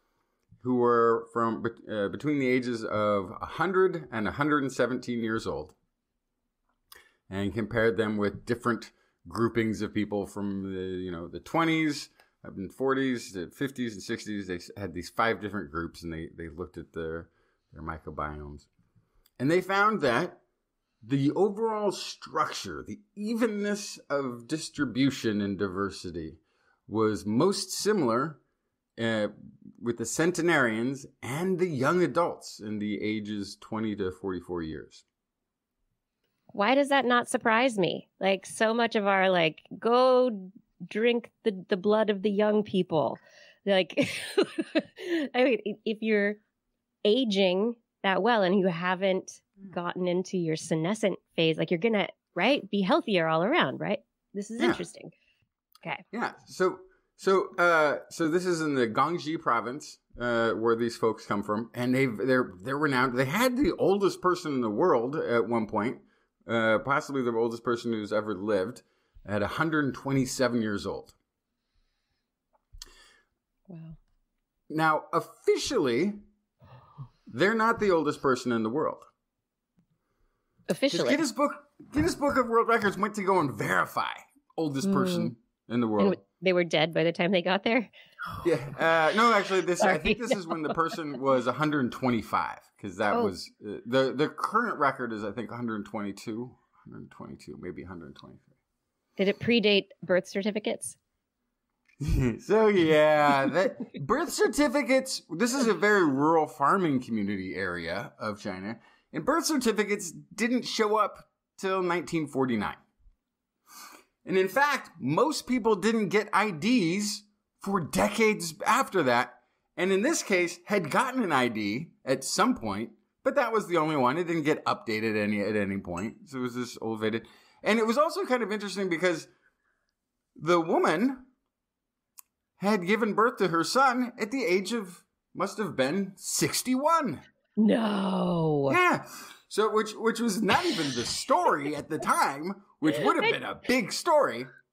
who were from uh, between the ages of 100 and 117 years old and compared them with different groupings of people from the you know the 20s up in 40s the 50s and 60s they had these five different groups and they, they looked at their their microbiomes and they found that the overall structure the evenness of distribution and diversity was most similar uh, with the centenarians and the young adults in the ages 20 to 44 years. Why does that not surprise me? Like so much of our like go drink the the blood of the young people. Like I mean if you're aging that well and you haven't gotten into your senescent phase, like you're going to right be healthier all around, right? This is Yeah. interesting. Okay. Yeah. So so uh so this is in the Guangxi province uh where these folks come from and they've they're they're renowned. They had the oldest person in the world at one point, uh possibly the oldest person who's ever lived at 127 years old. Wow. Now, officially they're not the oldest person in the world. Officially. Guinness Book Guinness Book of World Records went to go and verify oldest Mm. person in the world. w- they were dead by the time they got there. Yeah. Uh, no, actually, this I think this is when the person was 125 because that Oh. was uh, the the current record is I think 122, 122, maybe 123. Did it predate birth certificates? so yeah, that birth certificates. This is a very rural farming community area of China, and birth certificates didn't show up till 1949. And in fact, most people didn't get IDs for decades after that. And in this case, had gotten an ID at some point, but that was the only one. It didn't get updated any at any point. So it was this old faded. And it was also kind of interesting because the woman had given birth to her son at the age of must have been 61. No. Yeah. So which which was not even the story at the time, which would have been a big story.